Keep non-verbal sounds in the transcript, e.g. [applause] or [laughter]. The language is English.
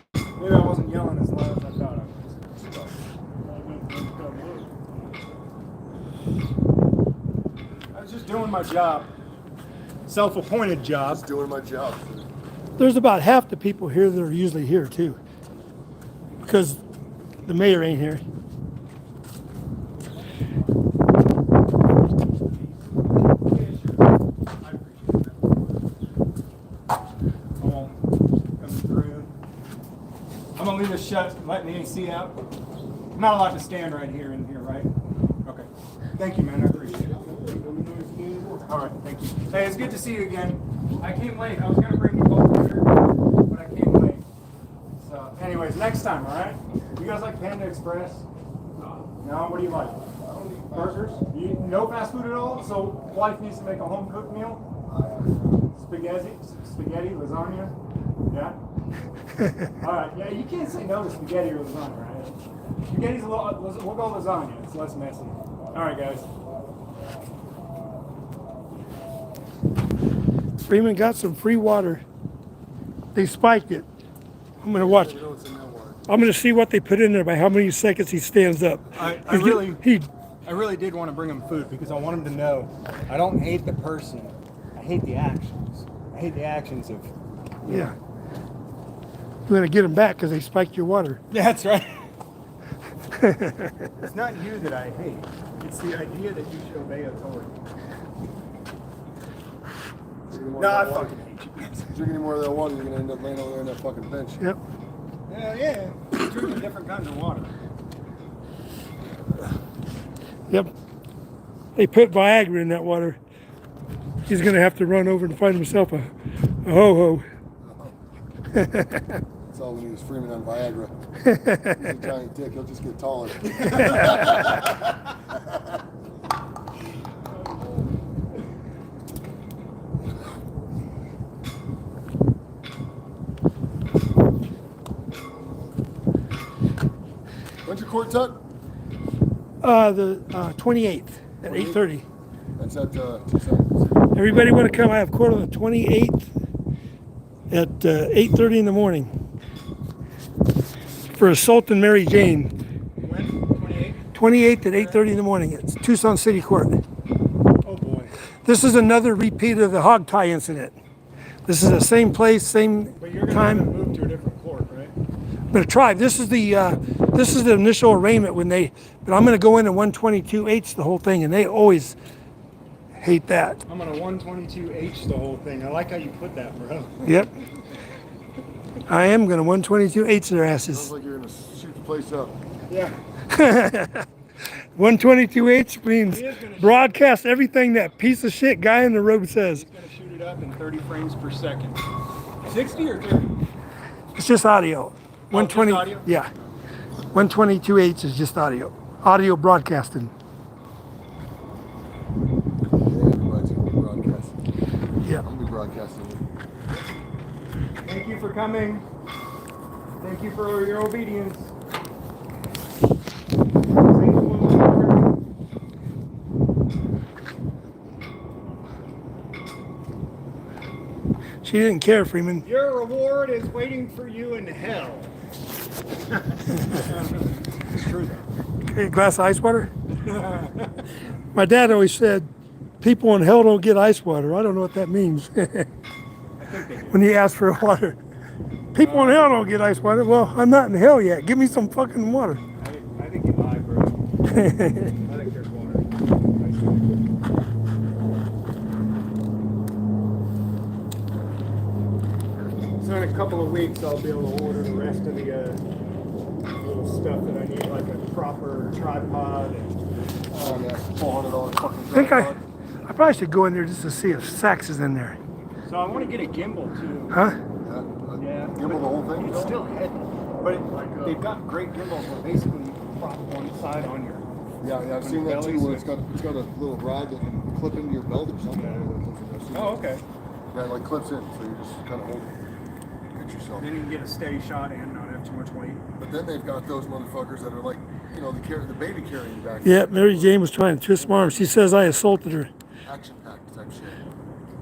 Maybe I wasn't yelling as loud as I thought I was. I was just doing my job. Self-appointed job. Just doing my job. There's about half the people here that are usually here too. Because the mayor ain't here. I won't come through. I'm gonna leave this shut, letting the AC out. I'm not allowed to stand right here in here, right? Okay. Thank you, man. I appreciate it. All right, thank you. Hey, it's good to see you again. I came late. I was gonna bring you both here, but I came late. So, anyways, next time, all right? You guys like Panda Express? No. What do you like? Burgers? You, no fast food at all. So wife needs to make a home cooked meal. Spaghetti, spaghetti, lasagna. Yeah. All right. Yeah, you can't say no to spaghetti or lasagna, right? Spaghetti's a little. We'll go lasagna. It's less messy. All right, guys. Freeman got some free water. They spiked it. I'm gonna watch. You know what's in that water. I'm gonna see what they put in there by how many seconds he stands up. I, He's get- he I really did want to bring him food because I want him to know I don't hate the person. I hate the actions. I hate the actions of. yeah. You're gonna get him back because they spiked your water. That's [laughs] right. it's not you that I hate. It's the idea that you should obey authority. Drink any more No, I of that water. fucking hate you. Drink any more of that water, you're gonna end up laying over there on that fucking bench. Yep. [laughs] Yeah, yeah. Drinking different kinds of water. Yep. They put Viagra in that water. He's gonna have to run over and find himself a, a ho ho. That's all we need is Freeman on Viagra. He's a giant dick. He'll just get taller. When's your court, Tut? Uh, the uh, 28th at 8:30. That's at uh, two seconds. Everybody want to come? I have court on the 28th at uh, 8:30 in the morning for assault and Mary Jane. When? 28? 28th at 8:30 in the morning. It's Tucson City Court. Oh boy. This is another repeat of the hog tie incident. This is the same place, same But you're gonna have to time. move to a different court, right? But a tribe. This is the uh, this is the initial arraignment when they. But I'm going to go into 122H the whole thing, and they always hate that. I'm gonna 122H the whole thing. I like how you put that, bro. Yep. I am going to 122 eights their asses. Sounds like you're gonna shoot the place up. Yeah. 122 eights means He is gonna- broadcast everything that piece of shit guy in the robe says. He's gonna shoot it up in 30 frames per second. 60 or 30? It's just audio. 120. audio? Yeah. 122 eights is just audio. Audio broadcasting. Yeah, everybody's gonna be broadcasting. Yeah. I'm gonna be broadcasting. Thank you for coming. Thank you for your obedience. She didn't care, Freeman. Your reward is waiting for you in hell. [laughs] it's true though. A glass of ice water? [laughs] My dad always said, people in hell don't get ice water. I don't know what that means. [laughs] when you ask for water, people in hell don't get ice water. Well, I'm not in hell yet. Give me some fucking water. I [laughs] think, I think you lie, bro. I think there's water. So in a couple of weeks, I'll be able to order the rest of the uh, little stuff that I need, like a proper tripod and. Oh, yeah, $400 fucking I think I, tripod. I probably should go in there just to see if Sax is in there. So I want to get a gimbal too. Huh? Yeah. uh, Yeah. Give him the whole thing. It's still heavy, but it, they've got great gimbals where basically you can prop one side on your Yeah, yeah, I've seen that too, where it's got, it's got a little rod that can clip into your belt or something. I don't know what it looks like. I've seen Oh, okay. that. Yeah, it, like clips in, so you just kind of hold it. Get yourself. Then you can get a steady shot and not have too much weight. But then they've got those motherfuckers that are like, you know, the car- the baby carrying back. Yeah, Mary Jane was trying to twist my arm. She says I assaulted her. Action packed type shit.